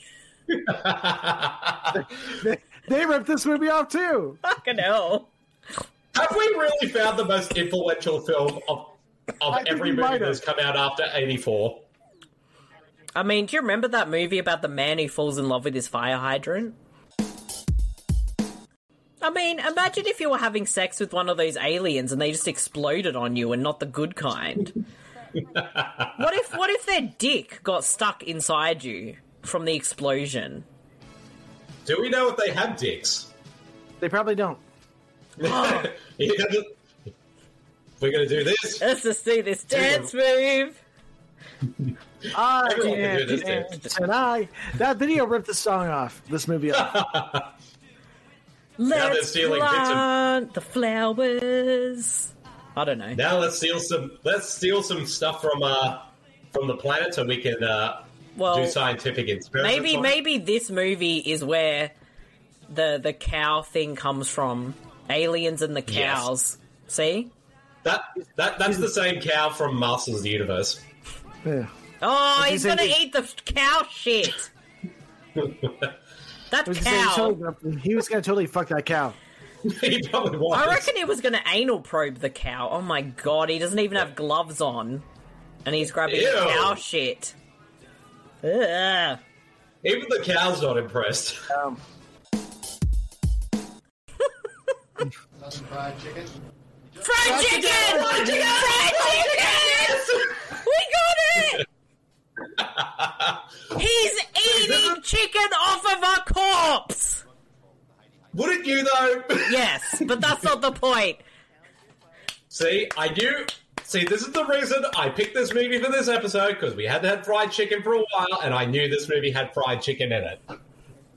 Me. They ripped this movie off too. Fucking hell. Have we really found the most influential film of, of think every we movie might that's come out after 84? I mean, do you remember that movie about the man who falls in love with his fire hydrant? I mean, imagine if you were having sex with one of those aliens and they just exploded on you and not the good kind. what if what if their dick got stuck inside you from the explosion? Do we know if they have dicks? They probably don't. Yeah, but- We're going to do this. Let's just see this dance move. I Everyone can do can't this dance dance. tonight. That video ripped the song off. This movie off. they're Let's stealing bits of- plant the flowers. I don't know. Now let's steal some. Let's steal some stuff from uh from the planet so we can uh, Oh. do Well, scientific experiments. maybe on- maybe this movie is where the the cow thing comes from. Aliens and the Yes. cows. See? that that that's the same cow from Masters of the Universe. Yeah. Oh, he's say gonna he- eat the cow shit. that I was gonna say, cow. he totally- he was gonna totally fuck that cow. he probably was. I reckon he was gonna anal probe the cow. Oh my god, he doesn't even have gloves on, and he's grabbing the Ew. cow shit. Ugh. even the cow's not impressed. Um, Fried chicken! Fried chicken! We got it! He's eating chicken off of a corpse! Wouldn't you though? Yes, but that's not the point. See, I knew. See, this is the reason I picked this movie for this episode because we hadn't had fried chicken for a while, and I knew this movie had fried chicken in it. Is